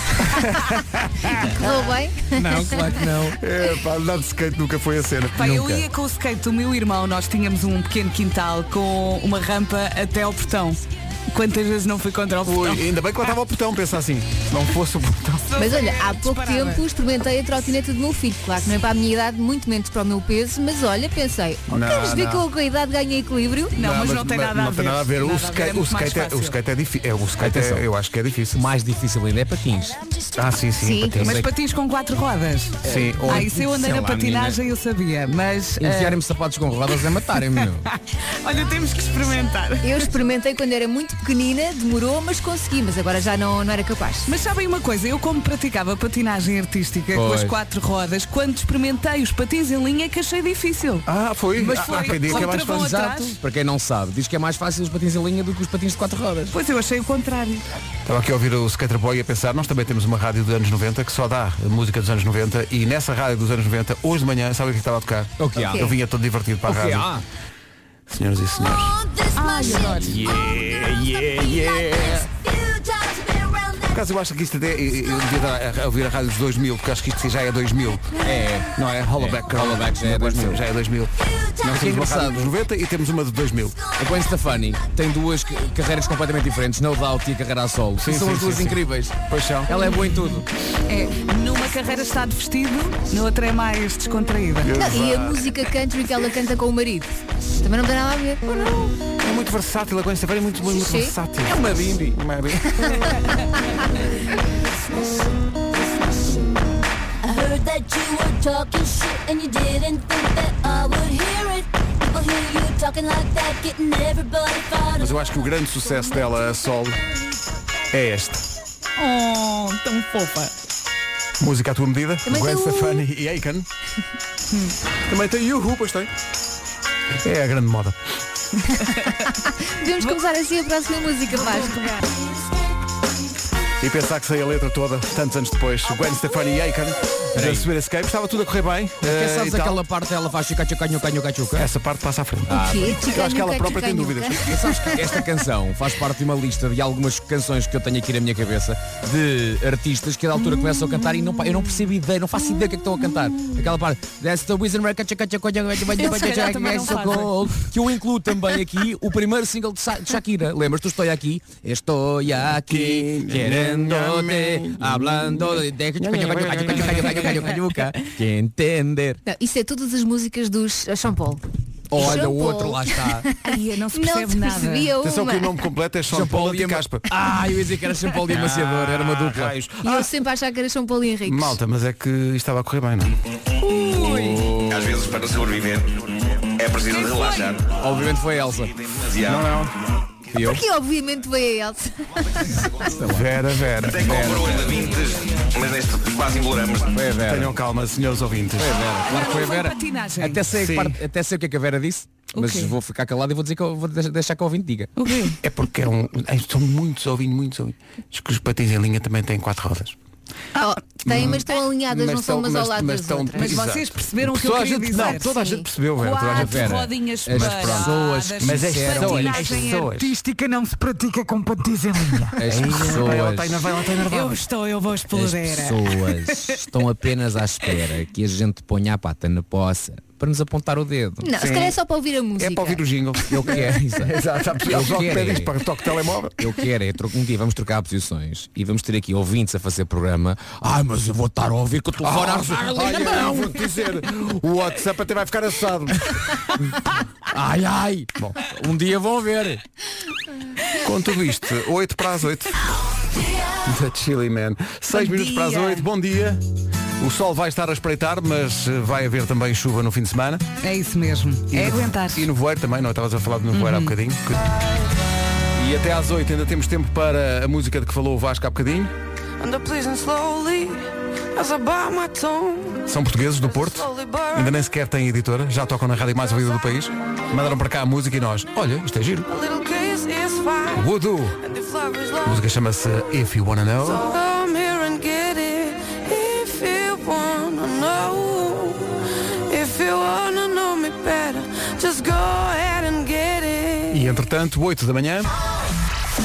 Correu Ah. bem? Não, claro que não. É, pá, andar de skate nunca foi a cena. Pai, eu Nunca. ia com o skate do meu irmão, nós tínhamos um pequeno quintal com uma rampa até ao portão. Quantas vezes não fui contra o Ui, portão? ainda bem que eu estava ao botão, pensa assim. Se não fosse o botão. Mas olha, há pouco Disparava. tempo experimentei a trotineta do meu filho. Claro que não é para a minha idade, muito menos para o meu peso, mas olha, pensei, "Oh, Não, queres ver não. que eu com a idade ganhei equilíbrio? Não, mas, não tem nada a ver. Não tem nada a ver. O Nada a ver, é skate- O muito mais skate é- o fácil. skate é difícil. O skate Atenção. é, eu acho que é difícil. O mais difícil ainda é patins. Ah, sim, sim. Sim. patins. Mas patins com quatro rodas. Sim, ou- Ah, isso eu andei sei na lá, patinagem, eu sabia, mas. eh, Enfiarem-me sapatos com rodas é matarem-me, meu. olha, temos que experimentar. Eu experimentei quando era muito pequenina, demorou, mas consegui, mas agora já não, não era capaz. Mas sabem uma coisa, eu como praticava patinagem artística com Pois. as quatro rodas, quando experimentei os patins em linha que achei difícil. Ah, foi. Mas Ah, foi. há quem diga que é mais Contra- fácil. Exato. atrás. Para quem não sabe, diz que é mais fácil os patins em linha do que os patins de quatro rodas. Pois eu achei o contrário. Estava aqui a ouvir o Skater Boy e a pensar, nós também temos uma rádio dos anos 90 que só dá música dos anos 90 e nessa rádio dos anos 90, hoje de manhã, sabe o que é que estava a tocar? O que há? Eu vinha todo divertido para a Ok, rádio. ah. Senhoras e senhores. Yeah, yeah, yeah. acaso eu acho que isto até. Eu eu devia estar a ouvir a rádio dos 2000, porque acho que isto já é 2000. É. Não é? Hollaback. Hollaback já é 2000. Já é 2000. Nós Que temos uma rádio engraçado. dos 90 e temos uma de 2000. A Gwen Stefani tem duas ca- carreiras completamente diferentes, No Doubt e a carreira a solo. Sim, E são sim, as duas sim, sim. incríveis. Pois são. Eh, Ela é boa em tudo. É, numa carreira está de vestido, na outra é mais descontraída. Não, e a música country que ela canta com o marido? Também não tem nada a ver. É muito versátil, a Gwen Stefani é muito, muito, Sim. versátil. É uma bimbi. Uma bimbi. I heard that you were talking shit and you didn't think that I would hear it. People hear you talking like that, getting everybody fired Mas eu acho que o grande sucesso dela a solo é este. Oh, tão fofa. Música à tua medida, Também Gwen tem o- Stefani e Aiken. Também tem Yuhu, pois tem. É a grande moda. Podemos começar assim a próxima música, Vasco. E pensar que sei a letra toda, tantos anos depois. Gwen Stefani e Aiken, de subir a escape, estava tudo a correr bem. eh, Quem e sabes tal. aquela parte ela faz chuca chuca nhuca nhuca chuca? Essa parte passa à frente. Que Ah, Eu acho que ela chicanhuca, própria tem chicanhuca. dúvidas. né? Sabes que esta canção faz parte de uma lista de algumas canções que eu tenho aqui na minha cabeça de artistas que a da altura começam a cantar e não, pa- eu não percebo ideia, não faço ideia do que é que estão a cantar. Aquela parte That's the reason why I catch a catch a catch a catch a catch a Eles, se catch calhar, a também catch não a fazem. gold", que eu incluo também aqui o primeiro single de Sa- de Shakira. Lembras? Tu estou aqui? Estou aqui querendo-te hablando de que entender. Não, isso é todas as músicas dos uh, Sean Paul. Olha Jean o outro Paul. lá está. Aí não se Não percebe se nada. percebia Atenção que o uma. nome completo é Sean Jean Paul e Ema- Caspa. Ah, eu ia dizer que era Jean Paulo e Amaciador, era uma dupla. Raios. E eu sempre achava que era Sean Paulo e Henrique. Malta, mas é que isto estava a correr bem, não é? Às vezes, para sobreviver, é preciso relaxar. Obviamente foi a Elsa. demasiado. E eu? Que obviamente veio a Elsa. Vera, Vera. Até com Vera. coroa ainda vintes, mas neste quase embolamos. Foi a Vera. Tenham calma, senhores ouvintes. Claro que foi a Vera. patinagem. Até sei, a que Sim. parte- até sei o que é que a Vera disse, O mas quê? vou ficar calado e vou dizer que eu vou deixar- deixar que o ouvinte diga. O quê? É porque eram. ai, São muitos ouvindo, muitos ouvindo. Diz que os patins em linha também têm quatro rodas. Ah, tem, mas estão alinhadas, Mas não são estão- umas mas- ao lado mas das estão- outras. Mas Exato. vocês perceberam o que eu Pessoa, a queria gente, dizer. é assim, não, toda a sim. gente percebeu, Vera. Toda a Quatro gente percebeu. rodinhas Mas paradas, pronto. Mas é as patinagem pessoas- as é pessoas- artística não se pratica com As tá- Vai, ela pessoas, está ena- vai, ela está enervada. Eu estou, eu vou as explodir. pessoas estão apenas à espera que a gente ponha a pata na poça para nos apontar o dedo. Não, se calhar é só para ouvir a música. É para ouvir o jingle. Eu quero, exato. Exato, sabes? Eu Eles logo quero pedem é- isto para toque telemóvel. Eu quero é, tro- um dia vamos trocar posições e vamos ter aqui ouvintes a fazer programa. Ai, mas eu vou estar a ouvir que o Ah, telefone a ressoar ali na Olha, eu mão. vou é, dizer, o WhatsApp até vai ficar assado. Ai, ai. Bom, um dia vão ver. Com tudo isto, 8 para as 8. Da Chili Man. 6 Bom minutos para as dia. 8, bom dia. O sol vai estar a espreitar, mas eh, vai haver também chuva no fim de semana. É isso mesmo. É aguentar. Uhum. E no voeiro também, não é? estavas a falar de no voeiro há bocadinho. E até às 8 ainda temos tempo para a música de que falou o Vasco há bocadinho. And I'm pleasing slowly as I bite my tongue. São portugueses do Porto. Ainda nem sequer têm editora, já tocam na rádio mais ouvida do país. Mandaram para cá a música e nós, olha, isto é giro. A little kiss is fine. Voodoo. And if love is A love, música chama-se If You Wanna Know. come here and get it. If you wanna know, if you wanna know me better, just go ahead and get it. E entretanto, 8 da manhã.